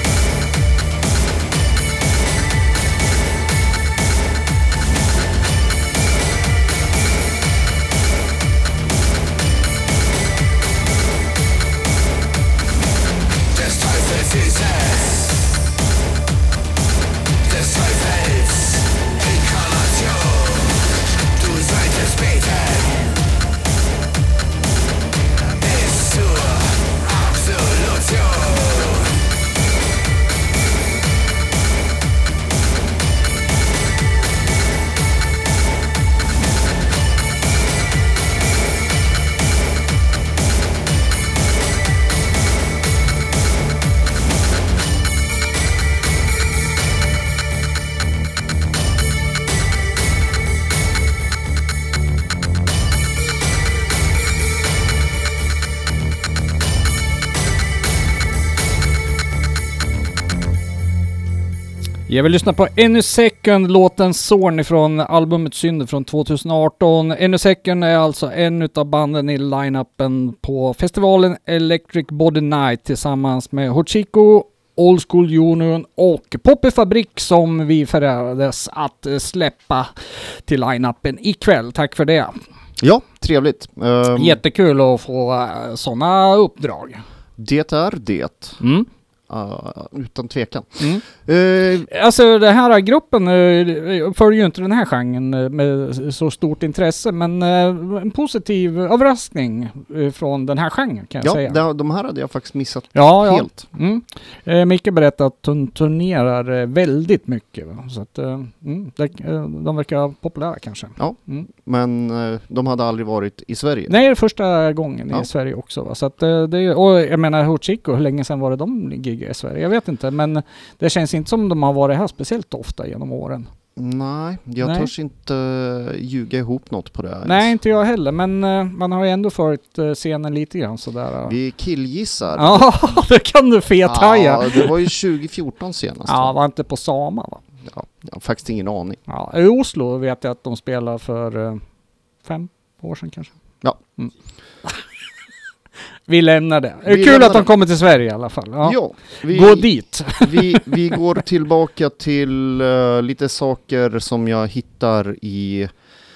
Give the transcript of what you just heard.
Jag vill lyssna på Any Second, låten Zorn ifrån albumet Synd från 2018. Any Second är alltså en utav banden i line-upen på festivalen Electric Body Night tillsammans med Hochiko, Old School Union och Poppy Fabrik som vi förärades att släppa till line-upen ikväll. Tack för det. Ja, trevligt. Um, Jättekul att få sådana uppdrag. Det är det. Mm. Uh, utan tvekan. Mm. Uh, Alltså den här gruppen uh, följer ju inte den här genren uh, med så stort intresse men en positiv överraskning från den här genren kan jag ja, säga. de, de här hade jag faktiskt missat ja, ja. helt. Mm. Uh, Micke berättade att hon turnerar väldigt mycket. Va? Så att, mm, uh, de verkar populära kanske. Ja. Mm. Men de hade aldrig varit i Sverige. Nej, det är första gången Ja. i Sverige också. Va? Så att, det, och jag menar Hochiko, hur länge sedan var det de giggade i Sverige? Jag vet inte, men det känns inte som de har varit här speciellt ofta genom åren. Nej, jag Nej. törs inte uh, ljuga ihop något på det här. Nej, inte jag heller, men eh, man har ju ändå följt uh, scenen lite grann sådär. Vi killgissar. Ja, det kan du fethaja. Ja, det var ju 2014 senast. Ja, var inte på Sama va? Ja, jag har faktiskt ingen aning. Ja, i Oslo vet jag att de spelar för eh, fem år sedan kanske. Ja. Mm. Vi lämnar det. Vi kul lämnar att de kommer till Sverige i alla fall. Ja. Ja, vi, Gå dit. vi, vi går tillbaka till eh, lite saker som jag hittar i